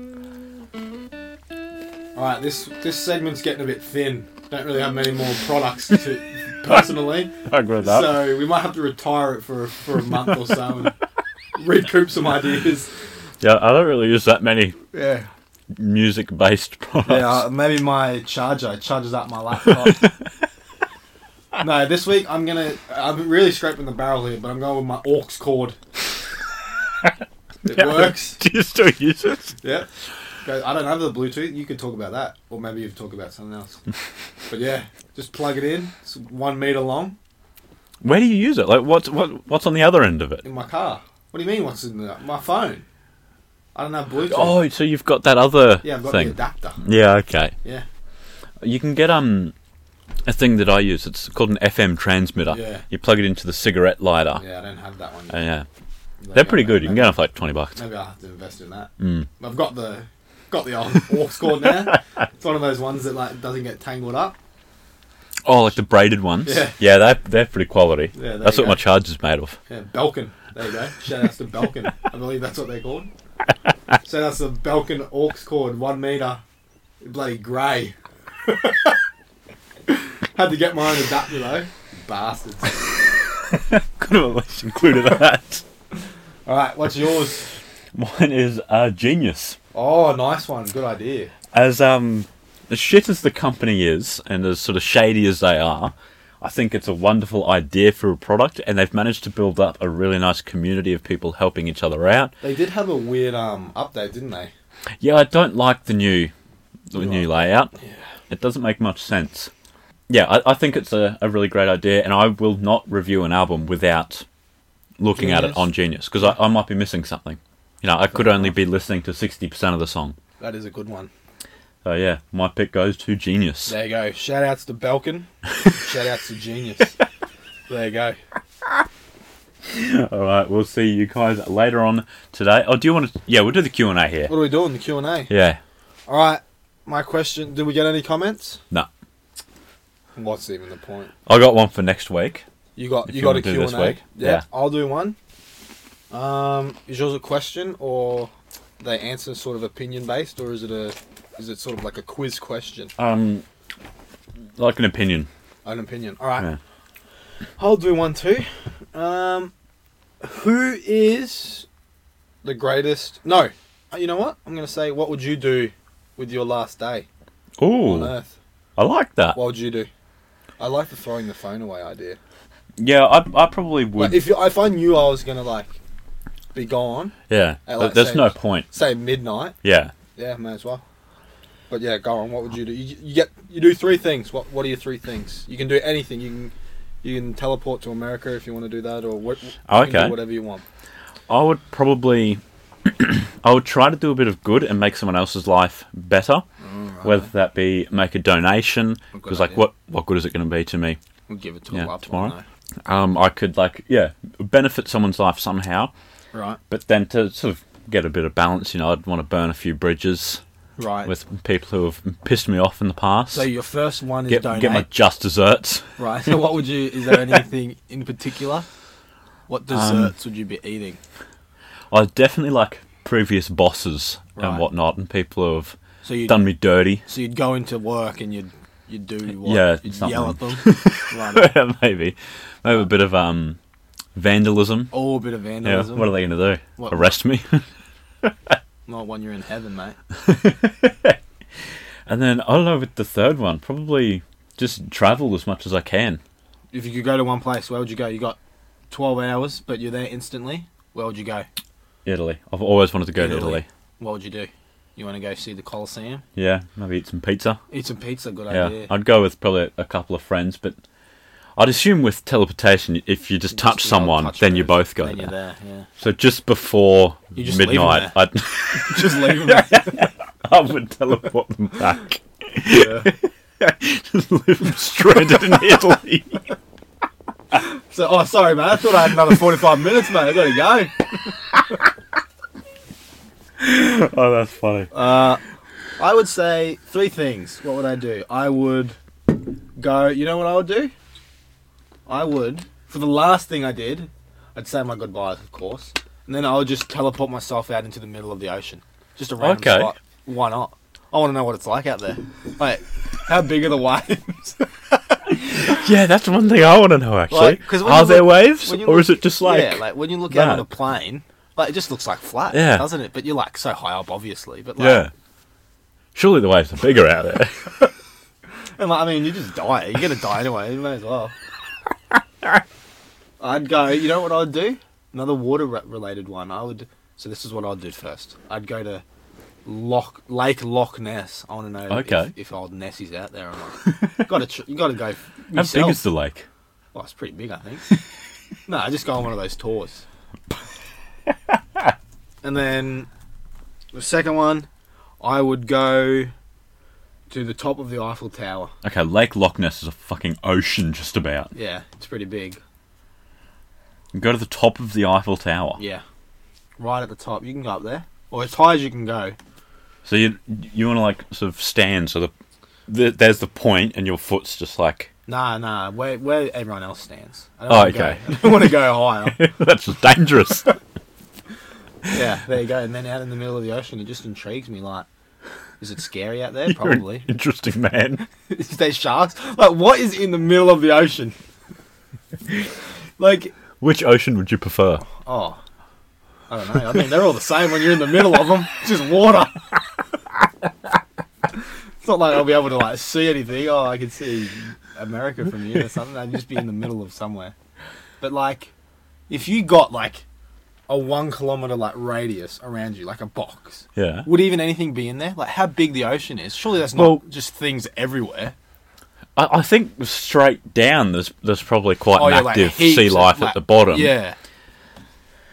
All right, this this segment's getting a bit thin. Don't really have many more products to, personally, I agree with that. so we might have to retire it for for a month or so and recoup some ideas. yeah, I don't really use that many Yeah, music based products. yeah. uh, Maybe my charger charges up my laptop. no, this week I'm gonna. I'm really scraping the barrel here, but I'm going with my aux cord. It Yeah. works. Do you still use it? Yeah. Go- I don't have the Bluetooth. You could talk about that, or maybe you could talk about something else. but yeah, just plug it in. It's one meter long Where do you use it? Like, what's what, what's on the other end of it? in my car. What do you mean? What's in the, my phone? I don't have Bluetooth. Oh, so you've got that other yeah, I've got thing. the adapter. Yeah, okay. Yeah, You can get um a thing that I use. It's called an FM transmitter. Yeah. You plug it into the cigarette lighter. yeah. I don't have that one. Uh, Yet. yeah. They're pretty good. You can Hmm. get them for like twenty bucks. Maybe I have to invest in that. I've got the got the old aux cord now. It's one of those ones that like doesn't get tangled up. Oh, like the braided ones. Yeah. they're they're pretty quality. Yeah, there that's you what my go. charger's made of. Yeah, Belkin. There you go. Shout outs to Belkin. I believe that's what they're called. Shout outs to Belkin aux cord, one meter, bloody grey. Had to get my own adapter though. Bastards. Could have at least included that. All right, what's yours? Mine is uh, genius. Oh, nice one. Good idea. as um as shit as the company is and as sort of shady as they are, I think it's a wonderful idea for a product and they've managed to build up a really nice community of people helping each other out. They did have a weird um update, didn't they? Yeah, I don't like the new the new layout. It doesn't make much sense. Yeah, I, I think it's a, a really great idea and I will not review an album without looking at it Genius. on Genius because I, I might be missing something. You know, I could only be listening to sixty percent of the song. That is a good one. So yeah, my pick goes to Genius. There you go. Shout outs to Belkin. Shout outs to Genius. There you go. All right, we'll see you guys later on today. Oh, do you want to? Yeah, we'll do the Q and A here. What are we doing? The Q and A. Yeah, All right. My question. Did we get any comments? no, What's even the point? I got one for next week. You got If you you got a wanna do Q this and A. week. Yeah. I'll do one. Um, is yours a question or they answer sort of opinion based, or is it a is it sort of like a quiz question? Um, like an opinion. An opinion. All right, Yeah. I'll do one too. Um, who is the greatest? No, Uh, you know what? I'm gonna say, what would you do with your last day on Ooh, Earth? I like that. What would you do? I like the throwing the phone away idea. Yeah, I, I probably would. Like if you, if I knew I was gonna like be gone, yeah, I but like there's saying- no point. say midnight. Yeah, Yeah, may as well. But yeah, go on. What would you do? You, you get you do three things. What What are your three things? You can do anything. You can you can teleport to America if you want to do that, or what? Oh, you can do okay. whatever you want. I would probably. I would try to do a bit of good and make someone else's life better, whether that be make a donation. Good Because like, idea. what what good is it going to be to me? We'll give it to a Yeah, loved one, tomorrow. Um, I could like yeah benefit someone's life somehow. Right. But then to sort of get a bit of balance, you know, I'd want to burn a few bridges Right. with people who have pissed me off in the past. so your first one is get, donate. get my just desserts. Right. So what would you? Is there anything in particular? What Um, desserts would you be eating? I definitely like previous bosses Right. and whatnot, and people who have So you done me dirty. so you'd go into work and you'd you'd do what? Yeah, you'd something. yell at them. right. maybe, maybe a bit of um vandalism. Or a bit of Yeah, vandalism. what are they going to do? What- Arrest me? Not when you're in heaven, mate. and then I don't know with the third one, probably just travel as much as I can. if you could go to one place, where would you go? You got 12 hours, but you're there instantly. Where would you go? Italy. I've always wanted to go to Italy. Italy. What would you do? You want to go see the Colosseum? Yeah, maybe eat some pizza. Eat some pizza, good yeah, idea. I'd go with probably a couple of friends, but I'd assume with teleportation, if you just touch Just, you know, someone, touch then you friends, both go Then there. you're there, yeah. So just before You just leave 'em midnight, I'd, Just leave them. I would teleport them back. just leave them stranded in Italy. so, oh, sorry, mate. I thought I had another 45 minutes, mate. i got to oh, that's funny. go. Uh, I would say three things. What would I do? I would go, you know what I would do? I would, for the last thing I did, I'd say my goodbyes, of course. And then I would just teleport myself out into the middle of the ocean. Just a random Okay. spot. Why not? I want to know what it's like out there. Like, how big are the waves? Yeah, that's one thing I want to know actually. Like, 'cause when Are you there look- waves, when you or look- is it just like? yeah, like when you look out on that? a plane, like it just looks like flat, Yeah. doesn't it? But you're like so high up, obviously. But like, yeah. Surely the waves are bigger out there. and like, I mean, you just die. You're gonna die anyway. You may as well. I'd go. You know what I'd do? Another water re- related one. I would. So this is what I'd do first. I'd go to Loch Lake Loch Ness. I want to know Okay. if, if old Nessie's out there or not. got to. Tr- you got to go. How yourself. big is the lake? Well, it's pretty big, I think. no, I just go on one of those tours. and then the second one, I would go to the top of the Eiffel Tower. Okay, Lake Loch Ness is a fucking ocean just about. Yeah, it's pretty big. Go to the top of the Eiffel Tower. Yeah. Right at the top. You can go up there. Or as high as you can go. So you you want to like sort of stand so the, the there's the point and your foot's just like Nah, nah, where, where everyone else stands. I don't Oh, wanna okay. Go, I don't want to go higher. that's just dangerous. yeah, there you go. And then out in the middle of the ocean, it just intrigues me. Like, is it scary out You're there? an Probably. interesting man. Is there sharks? Like, what is in the middle of the ocean? like, Which ocean would you prefer? oh, I don't know. I mean, they're all the same when you're in the middle of them. It's just water. it's not like I'll be able to like see anything. Oh, I can see America from here or something. I'd just be in the middle of somewhere. But like, if you got like a one kilometer like radius around you, like a box, Yeah. would even anything be in there? Like, how big the ocean is? Surely that's not Well- just things everywhere. I, I think straight down there's there's probably quite Oh, an yeah, like active heaps sea of, life like- at the bottom. Yeah.